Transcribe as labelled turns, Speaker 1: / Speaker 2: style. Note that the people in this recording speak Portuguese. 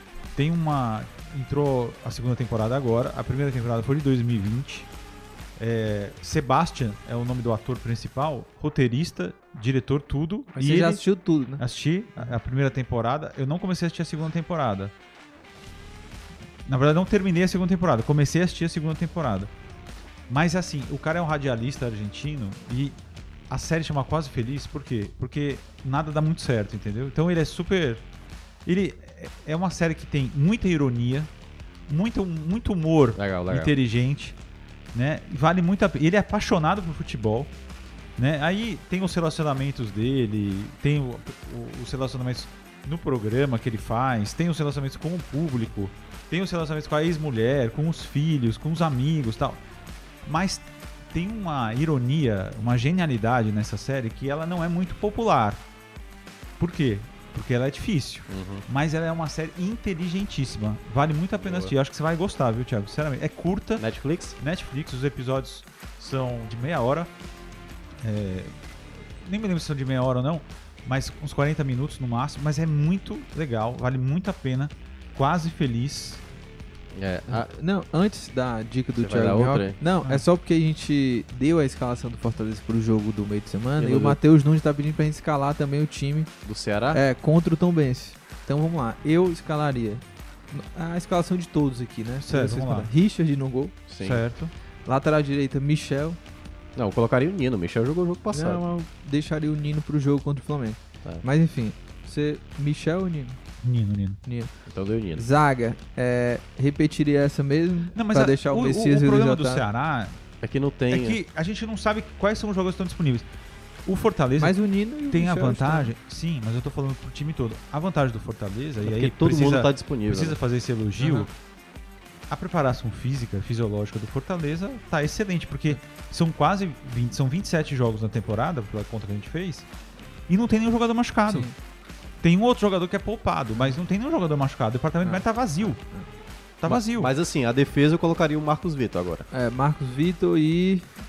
Speaker 1: Tem uma. Entrou a segunda temporada agora. A primeira temporada foi de 2020. É, Sebastian é o nome do ator principal, roteirista, diretor, tudo.
Speaker 2: Mas
Speaker 1: e
Speaker 2: você
Speaker 1: ele... Ah.
Speaker 2: já assistiu tudo, né?
Speaker 1: Assisti a a primeira temporada. Eu não comecei a assistir a segunda temporada. Na verdade, não terminei a segunda temporada. Comecei a assistir a segunda temporada. Mas assim, o cara é um radialista argentino e a série chama Quase Feliz, por quê? Porque nada dá muito certo, entendeu? Então ele é super. Ele é- é uma série que tem muita ironia, muito, muito humor
Speaker 3: Legal, legal.
Speaker 1: inteligente, né? Vale muito a pena. Ele é apaixonado por futebol, né? Aí tem os relacionamentos dele, tem o- o- os relacionamentos no programa que ele faz, tem os relacionamentos com o público, tem os relacionamentos com a ex-mulher, com os filhos, com os amigos, tal. Mas tem uma ironia, uma genialidade nessa série que ela não é muito popular. Por quê? Porque ela é difícil.
Speaker 3: Uhum.
Speaker 1: Mas ela é uma série inteligentíssima. Vale muito a pena
Speaker 3: Boa.
Speaker 1: assistir. Eu acho que você vai gostar, viu, Thiago? Sinceramente. É curta.
Speaker 3: Netflix?
Speaker 1: Netflix, os episódios são de meia hora. É, Nem me lembro se são de meia hora ou não. Mas uns 40 minutos no máximo. Mas é muito legal. Vale muito a pena. Quase feliz.
Speaker 3: É. Ah,
Speaker 2: Não, antes da dica do
Speaker 3: Você vai dar
Speaker 2: Thiago
Speaker 3: outra
Speaker 2: Minhoca, Não,
Speaker 1: Ah.
Speaker 2: é só porque a gente deu a escalação do Fortaleza pro jogo do meio de semana
Speaker 3: Ele
Speaker 2: e o
Speaker 3: deu.
Speaker 2: Matheus Nunes tá pedindo pra gente escalar também o time
Speaker 3: do Ceará?
Speaker 2: é, contra o Tombense. Então vamos lá, eu escalaria a escalação de todos aqui, né?
Speaker 1: Certo,
Speaker 2: Vocês
Speaker 1: vamos lá.
Speaker 2: escolhem. Richard no gol,
Speaker 3: Sim.
Speaker 1: Certo?
Speaker 2: lateral direita Michel,
Speaker 3: Não, eu colocaria o Nino. O Michel jogou o jogo passado.
Speaker 2: Não, eu deixaria o Nino pro jogo contra o Flamengo.
Speaker 3: Tá.
Speaker 2: Mas enfim, você. Michel ou Nino?
Speaker 1: Nino, Nino.
Speaker 2: Nino.
Speaker 3: Então deu o Nino.
Speaker 2: Zaga, é, repetiria essa mesmo?
Speaker 1: Não, mas
Speaker 2: pra
Speaker 1: a-
Speaker 2: deixar o,
Speaker 1: o,
Speaker 2: Messias
Speaker 1: o,
Speaker 2: e o Luiz
Speaker 1: problema do
Speaker 2: Otávio?
Speaker 1: Ceará
Speaker 3: Aqui não tem.
Speaker 1: é que a gente não sabe quais são os jogos que estão disponíveis. O Fortaleza
Speaker 2: Mas o Nino e o
Speaker 1: tem a
Speaker 2: Michel
Speaker 1: vantagem. Sim, mas eu tô falando pro time todo. A vantagem do Fortaleza, e
Speaker 3: É Porque
Speaker 1: aí
Speaker 3: todo
Speaker 1: precisa,
Speaker 3: mundo tá disponível.
Speaker 1: precisa
Speaker 3: né?
Speaker 1: fazer esse elogio.
Speaker 2: Aham.
Speaker 1: A preparação física, fisiológica do Fortaleza tá excelente, porque são quase 20, são 27 jogos na temporada, pela conta que a gente fez, e não tem nenhum jogador machucado.
Speaker 2: Sim.
Speaker 1: Tem um outro jogador que é poupado, mas não tem nenhum jogador machucado. O departamento
Speaker 2: Ah.
Speaker 1: médico tá vazio. Tá
Speaker 3: Ma-
Speaker 1: vazio.
Speaker 3: É. Mas assim, a defesa eu colocaria o Marcos Vitor agora.
Speaker 2: É, Marcos Vitor e.